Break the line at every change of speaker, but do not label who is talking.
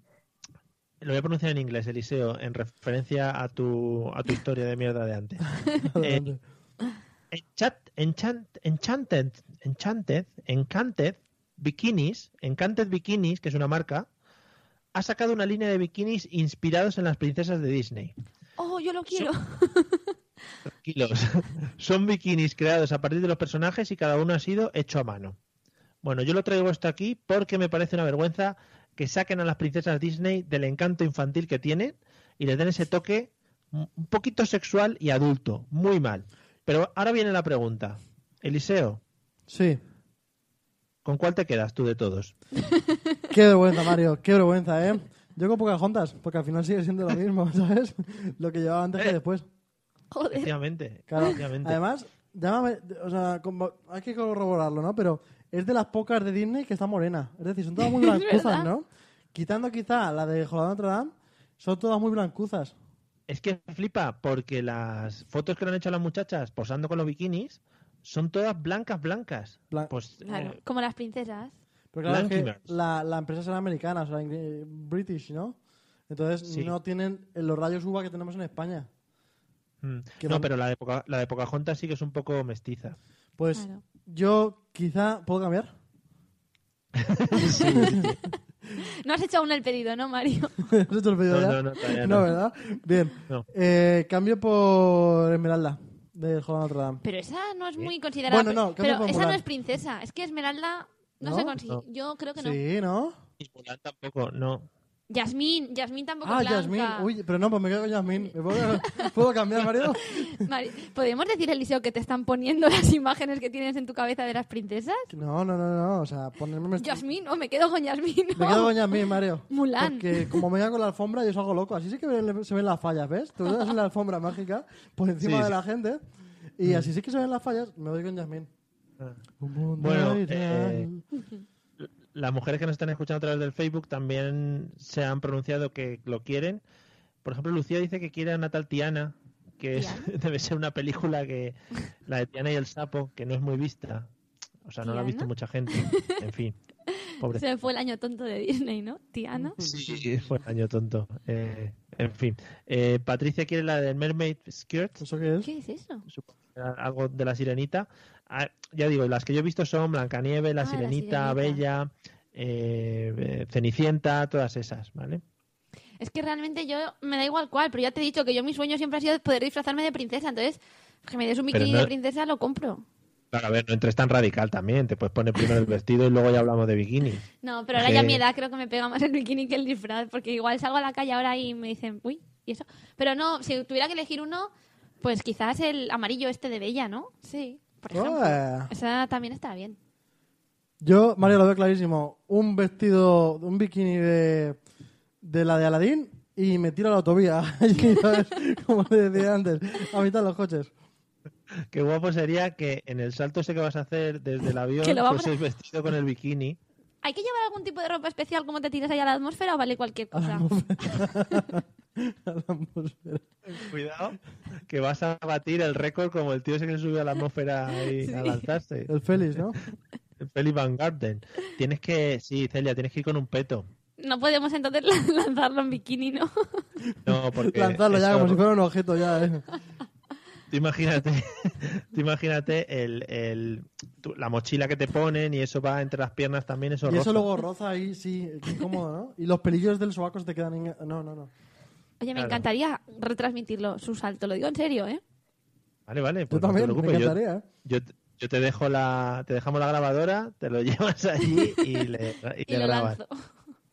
Lo voy a pronunciar en inglés, Eliseo, en referencia a tu, a tu historia de mierda de antes. Eh,
Adelante.
Enchant, enchant, enchanted, enchanted, encanted, bikinis, encanted bikinis, que es una marca, ha sacado una línea de bikinis inspirados en las princesas de Disney.
Oh, yo lo quiero.
Tranquilos. Son bikinis creados a partir de los personajes y cada uno ha sido hecho a mano. Bueno, yo lo traigo esto aquí porque me parece una vergüenza que saquen a las princesas Disney del encanto infantil que tienen y les den ese toque un un poquito sexual y adulto. Muy mal. Pero ahora viene la pregunta. Eliseo,
Sí.
¿con cuál te quedas tú de todos?
Qué vergüenza, Mario. Qué vergüenza, ¿eh? Yo con pocas juntas, porque al final sigue siendo lo mismo, ¿sabes? Lo que llevaba antes que después. eh,
Joder.
Efectivamente.
Claro.
efectivamente.
Además, llámame, o sea, como- hay que corroborarlo, ¿no? Pero es de las pocas de Disney que está morena. Es decir, son todas muy blancuzas,
verdad.
¿no? Quitando quizá la de Jolanda Notre Dame, son todas muy blancuzas.
Es que flipa porque las fotos que le han hecho a las muchachas posando con los bikinis son todas blancas, blancas.
Blan-
Pues, eh,
Claro, como las princesas.
Pero claro, es que
Blankimers.
la, la empresa será americana, o sea, ingl- eh, British, ¿no? Entonces
Sí.
no tienen los rayos uva que tenemos en España.
mm.
que
no,
van-
pero la de, Poca- la de Pocahontas sí que es un poco mestiza.
Pues
Claro.
yo quizá puedo cambiar.
No has hecho aún el pedido, ¿no, Mario?
¿Has hecho el
No,
pedido
no,
ya?
no, todavía no.
¿verdad? Bien.
No.
Eh, cambio por Esmeralda, del Juego de Notre Dame.
Pero esa no es muy considerada.
Eh, Bueno, no, cambio
pero
por
esa no
Mulan.
es princesa. Es que Esmeralda no,
¿No?
se consigue.
No.
Yo creo que no.
Sí, ¿no?
Y Mulan tampoco, no.
Yasmín, Yasmín tampoco
Ah,
es
Yasmín.
blanca.
Uy, pero no, pues me quedo con Yasmín. ¿Me puedo, ¿puedo cambiar, Mario?
Mari, ¿Podríamos decir, Eliseo, que te están poniendo las imágenes que tienes en tu cabeza de las princesas?
No, no, no, no. O sea, ponerme... Me
Yasmín, o me quedo con Yasmín. no.
quedo con Yasmín, Mario.
Mulan.
Porque como me hago con la alfombra, yo salgo loco. Así sí que ve- se ven las fallas, ¿ves? Tú das la alfombra mágica por encima
Sí,
de
sí.
la gente. Y así sí que se ven las fallas, me voy con Yasmín.
Ah.
Un mundo
Bueno,
ideal.
eh, Las mujeres que nos están escuchando a través del Facebook también se han pronunciado que lo quieren. Por ejemplo, Lucía dice que quiere a una tal Tiana, que es- debe ser una película que la de Tiana y el sapo, que no es muy vista. O sea, no la ha visto
¿Tiana?
mucha gente. En fin, pobre.
Se fue el año tonto de Disney, ¿no? Tiana.
Sí, fue un año tonto. Eh, en fin, Eh, Patricia quiere la del Mermaid Skirt,
¿Eso qué es?
¿Qué es eso?
supongo que era algo de la sirenita. Ah, ya digo, las que yo he visto son Blancanieves, la,
Ah, La
sirenita,
Sirenita.
Bella, eh, eh, Cenicienta, todas esas, ¿vale?
Es que realmente yo me da igual cuál, pero ya te he dicho que yo mi sueño siempre ha sido poder disfrazarme de princesa, entonces que me des un
Pero
bikini
no-
de princesa lo compro.
Claro, a ver, no entres tan radical también. Te puedes poner primero el vestido y luego ya hablamos de bikini.
No, pero ahora ya a
Eh.
mi edad creo que me pega más el bikini que el disfraz, porque igual salgo a la calle ahora y me dicen, uy, ¿y eso? Pero no, si tuviera que elegir uno, pues quizás el amarillo este de Bella, ¿no? Sí, por ejemplo.
Ah.
Esa también está bien.
Yo, Mario, lo veo clarísimo. Un vestido, un bikini de, de la de Aladín y me tiro a la autovía. Y, ¿sabes? Como te decía antes, a mitad de los coches.
Qué guapo sería que en el salto ese que vas a hacer desde el avión
Que lo vamos a-
fueses vestido con el bikini.
¿Hay que llevar algún tipo de ropa especial como te tiras ahí a la atmósfera o vale cualquier
Ah,
cosa?
A la atmósfera.
Cuidado, que vas a batir el récord como el tío ese que se subió a la atmósfera ahí a lanzarse.
El Félix, ¿no?
Eh, El Feli Van Garden. Tienes que, sí, Celia, tienes que ir con un peto.
No podemos entonces lanzarlo en bikini, ¿no?
No, porque
Lanzarlo ya
eso-
como si fuera un objeto ya. ¿eh?
Tú imagínate, tú imagínate el, el- tú- la mochila que te ponen y eso va entre las piernas también, eso
Y eso
roza.
luego roza ahí, sí, qué incómodo, ¿no? Y los pelillos del sobaco se te quedan... en- No, no, no.
Oye, me
Claro.
encantaría retransmitirlo, su salto, lo digo en serio, ¿eh?
Vale, vale.
Yo
pues no te
también, me
preocupes, yo-
encantaría, ¿eh?
Yo, yo te dejo la, te dejamos la grabadora, te lo llevas allí y le, y
Y
le
lo
grabas.
lanzo.